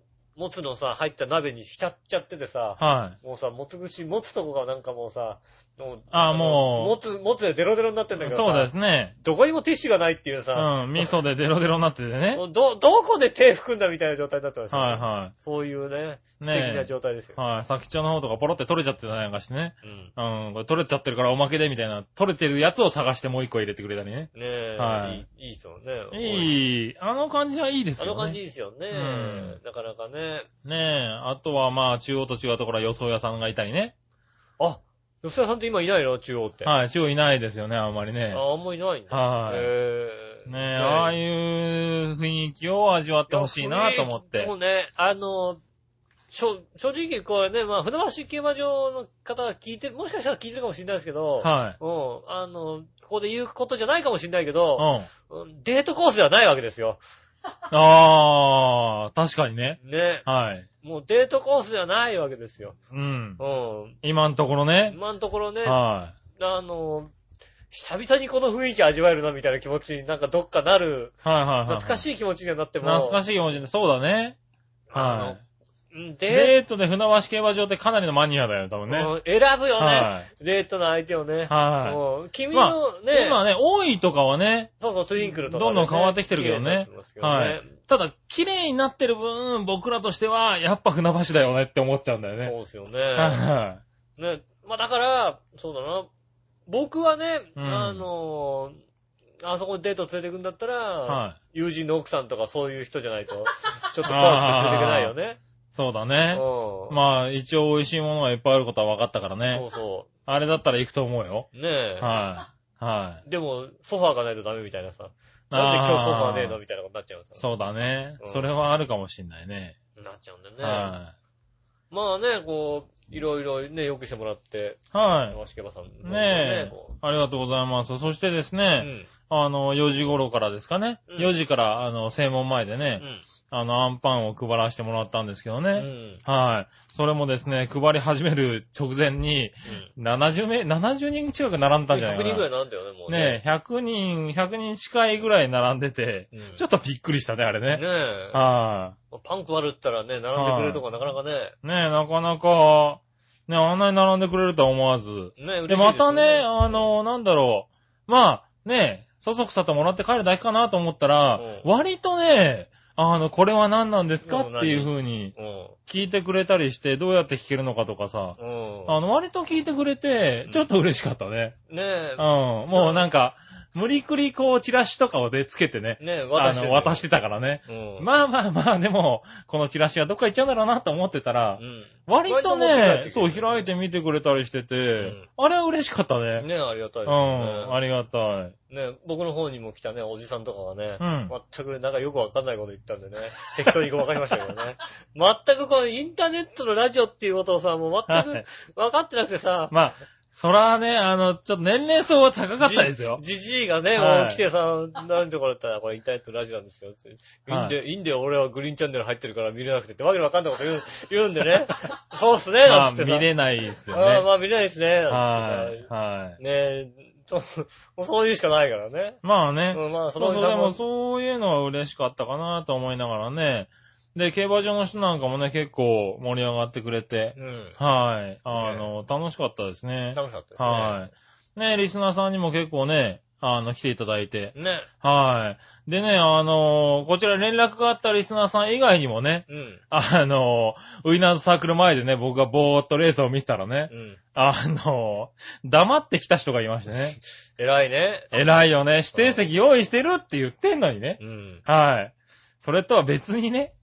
もつのさ、入った鍋に浸っちゃっててさ、はい。もうさ、もつ串、もつとこがなんかもうさ、もう、あーのもうもつ、もつでデロデロになってんだけどさ、そうですね。どこにもティッシュがないっていううさ、ん。味噌でデロデロになっててねも。うど、どこで手含んだみたいな状態になってました、。はいはいそういうね、ねえ素敵な状態ですよい。。はい。先っちょの方とかポロって取れちゃってたりなんかしてね。うん。うん。これ取れちゃってるからおまけでみたいな。取れてるやつを探してもう一個入れてくれたりね。ねえ、はいいい、いい人のね。い。いい。あの感じはいいですあよね。の感じいいですよね。んなかなかね。ねえ。あとはまあ、中央と違うところは予想屋さんがいたりね。あ、吉田さんって今いないの中央って。はい。中央いないですよね、あんまりね。あ、あんまいないんだ。はいへえねえ、ああいう雰囲気を味わってほしいなと思っいやそてう。ね、あの、しょ正直これね、まあ、船橋競馬場の方が聞いて、もしかしたら聞いてるかもしれないですけど、はい。うん、あの、ここで言うことじゃないかもしれないけど、うん。うんデートコースではないわけですよ。ああ、確かにね。ね。はい。もうデートコースではないわけですよ。うん。うん。今のところね。今のところね、あはの、久々にこの雰囲気味わえるなみたいな気持ちになんかどっかなる、い。はいはいはい。懐かい。しい気持ちにはなっても、懐かしい気持ちで、そうだね。はうんい。デデートで船橋競馬場ってかなりのマニアだよね、多分ート、ね。うん選ぶよね。はデートの相手をね。い。はうん君のい。ね、今ね、多いとかはね、そうそう、トゥインクルとか、どんどん変わってきてるけど綺麗になねってますけどはい。ただ、綺麗になってる分、僕らとしては、やっぱ船橋だよねって思っちゃうんだよそね。うですよはいね。はね、まあだから、そうだな。僕はね、うんあのー、あそこにデート連れてくんだったら、い。はい。友人の奥さんとかそういう人じゃない と、ちょっと怖くて連れていけないよね。そうだね。うん。まあ、一応美味しいものがいっぱいあることは分かったからそねう。そあれだったら行くと思うよ。う。ねえ。はい。はい。でも、ソファーがないとダメみたいなさ。 なんで今日ソファーねえのみたいなことになっちゃうさ。そうだね。うんそれはあるかもしんないね。なっちゃうんだよね。はまあね、こう、いろいろね、よくしてもらって、い。は山下馬さんのい。ねえこ。ありがとうございます。そしてですううね、ん。あの、4時頃からですかね。うん4時から、あの、正門前でうね、ん。あの、アンパンを配らせてもらったんですけどうん。うね。ん。はい。それもですね、配り始める直前に、70名、70人近く並んだんじゃな100いかな。人ぐらいなんだよね、もうねね。え、100人、100人近いぐらい並んでて、うんちょっとびっくりしたね、あれねね。え。はパン配るったらね、並んでくれるとこなかなかね、い。ねえ、なかなか、ね、あんなに並んでくれるとは思わず。ね、嬉しいで、ですよまたね、あ、の、なんだろう。まあ、ね、そそくさともらって帰るだけかなと思ったら、うん割とね、あの、これは何なんですかっていう風にうん。聞いてくれたりして、どうやって弾けるのかとかさ、うん。あの、割と聞いてくれてうん、ちょっと嬉しかったね。ねえうん。、もうなんか、無理くりこう、チラシとかをでつけてね、ねえ、あ渡しての、る。渡してたからね。うん。まあまあまあ、でも、このチラシはどっか行っちゃうんだろうなと思ってたらう、ん。割とね、そう、開開いいてて見てくれたりしてて、あれは嬉しかったね。ねえ、ありがたいですうよん、ね。ありがたい。ねえ、僕の方にも来たね、おじさんとかがね、うん全くなんかよくわかんないこと言ったんでね、適当にわかりましたけどね。 全くこのインターネットのラジオっていうことをさ、もう全はくい分かってなくてさ、まあ、そらね、あの、ちょっと年齢層は高かったで すよ。じじいがね、はいもう来てさ、何とこだったら、これインターネットラジオなんですよって。いいんで、いいんで俺はグリーンチャンネル入ってるから見れなくてってわけのわかんないこと言う、言うんで ね。そうっすね、まなあ、んつって見さ。れないですよあーまね。あ見れないですね。なんつってはい、はさねえ、ちょ もうそういうしかないからね。い。まあね、うん、まあ、そのそおうじそう、さでんもも。そういうのは嬉しかったかなと思いながらね。で、競馬場の人なんかもね、結構盛り上がってくれて、うん。はい。あの、楽しかったですね。楽しかったですね。はい。ね、リスナーさんにも結構ね、あの、来ていただいて。ね。はい。でね、あのこちら連絡があったリスナーさん以外にもね、うん。あのウィナーズサークル前でね、僕がぼーっとレースを見てたらねう、ん。あの黙ってきた人がいましてね。偉いね。偉いよね。指定席用意してるって言ってんのにね。うん。はい。それとは別にね、